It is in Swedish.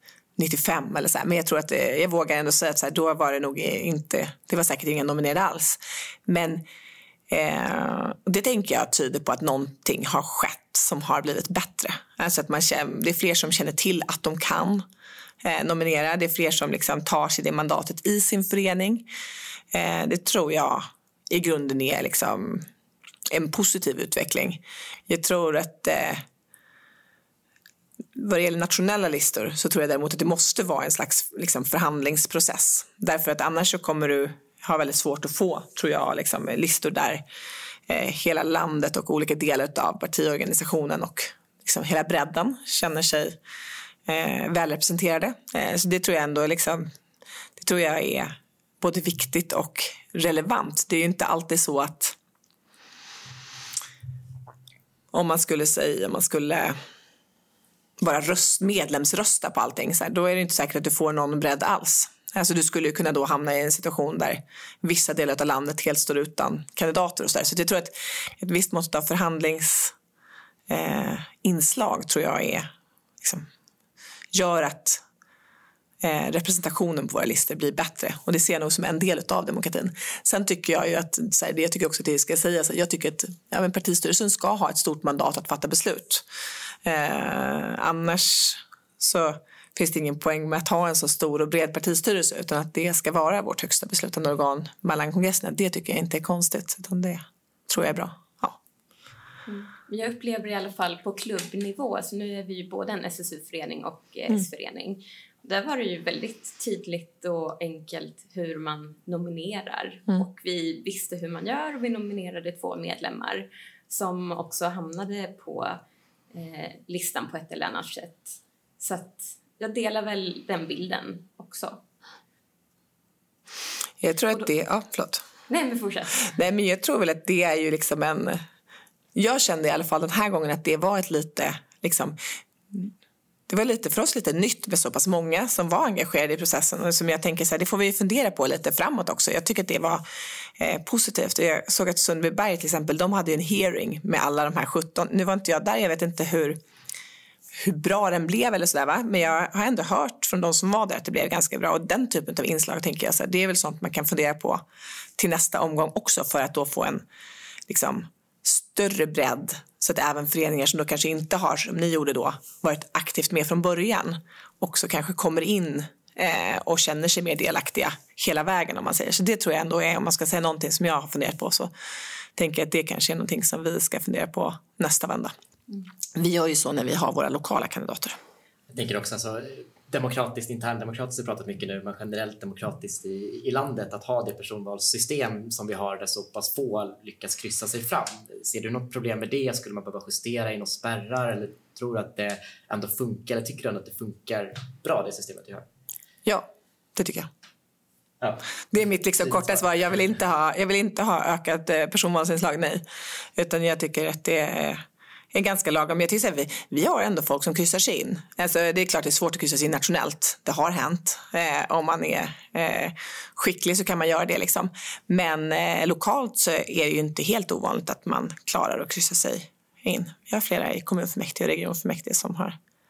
95 eller så här. men jag tror att det, jag vågar ändå säga att så här, då var det nog inte, det var säkert ingen nominerade alls. Men Eh, det tänker jag tyder på att någonting har skett som har blivit bättre. Alltså att man känner, det är fler som känner till att de kan eh, nominera. Det är fler som liksom tar sig det mandatet i sin förening. Eh, det tror jag i grunden är liksom en positiv utveckling. Jag tror att eh, vad det gäller nationella listor så tror jag däremot att det måste vara en slags liksom, förhandlingsprocess. Därför att annars så kommer du har väldigt svårt att få, tror jag, liksom, listor där eh, hela landet och olika delar av partiorganisationen och liksom, hela bredden känner sig eh, välrepresenterade. Eh, så det tror jag ändå liksom, det tror jag är både viktigt och relevant. Det är ju inte alltid så att om man skulle säga, om man skulle bara röst, medlemsrösta på allting, så här, då är det inte säkert att du får någon bredd alls. Alltså du skulle kunna då hamna i en situation där vissa delar av landet helt står utan kandidater och så där. Så jag tror att ett visst mått av förhandlingsinslag eh, tror jag är, liksom, gör att eh, representationen på våra listor blir bättre. Och det ser jag nog som en del av demokratin. Sen tycker jag ju att, så här, jag tycker också att det ska sägas, jag tycker att ja, men partistyrelsen ska ha ett stort mandat att fatta beslut. Eh, annars så finns det ingen poäng med att ha en så stor och bred partistyrelse utan att det ska vara vårt högsta beslutande organ mellan kongresserna. Det tycker jag inte är konstigt utan det tror jag är bra. Ja. Mm. Jag upplever i alla fall på klubbnivå, så nu är vi ju både en SSU-förening och eh, mm. S-förening. Där var det ju väldigt tydligt och enkelt hur man nominerar mm. och vi visste hur man gör och vi nominerade två medlemmar som också hamnade på eh, listan på ett eller annat sätt. Så att jag delar väl den bilden också. Jag tror att det... Ja, förlåt. Nej, men fortsätt. Nej, men jag tror väl att det är ju liksom en... Jag kände i alla fall den här gången att det var ett lite... Liksom, det var lite för oss lite nytt med så pass många som var engagerade i processen. Och som jag tänker så här, det får vi fundera på lite framåt också. Jag tycker att det var eh, positivt. Jag såg att Sundbyberg till exempel, de hade en hearing med alla de här 17. Nu var inte jag där, jag vet inte hur hur bra den blev eller sådär va. Men jag har ändå hört från de som var där att det blev ganska bra. Och den typen av inslag tänker jag, så här, det är väl sånt man kan fundera på till nästa omgång också för att då få en liksom, större bredd så att även föreningar som då kanske inte har, som ni gjorde då, varit aktivt med från början också kanske kommer in eh, och känner sig mer delaktiga hela vägen om man säger. Så det tror jag ändå är, om man ska säga någonting som jag har funderat på så tänker jag att det kanske är någonting som vi ska fundera på nästa vända. Vi gör ju så när vi har våra lokala kandidater. Jag tänker också alltså, demokratiskt, interndemokratiskt har pratat mycket nu, men generellt demokratiskt i, i landet att ha det personvalssystem som vi har där så pass få lyckas kryssa sig fram. Ser du något problem med det? Skulle man behöva justera in och spärrar eller tror du att det ändå funkar? Eller tycker du ändå att det funkar bra det systemet vi har? Ja, det tycker jag. Ja. Det är mitt liksom korta svar. Jag vill inte ha, jag vill inte ha ökat eh, personvalsinslag, nej. Utan jag tycker att det är, är ganska lagom. Jag tycker vi, vi har ändå folk som kryssar sig in. Alltså, det är klart det är svårt att kryssa sig in nationellt. Det har hänt. Eh, om man är eh, skicklig så kan man göra det. Liksom. Men eh, lokalt så är det ju inte helt ovanligt att man klarar att kryssa sig in. Jag har flera i kommunfullmäktige och regionfullmäktige som har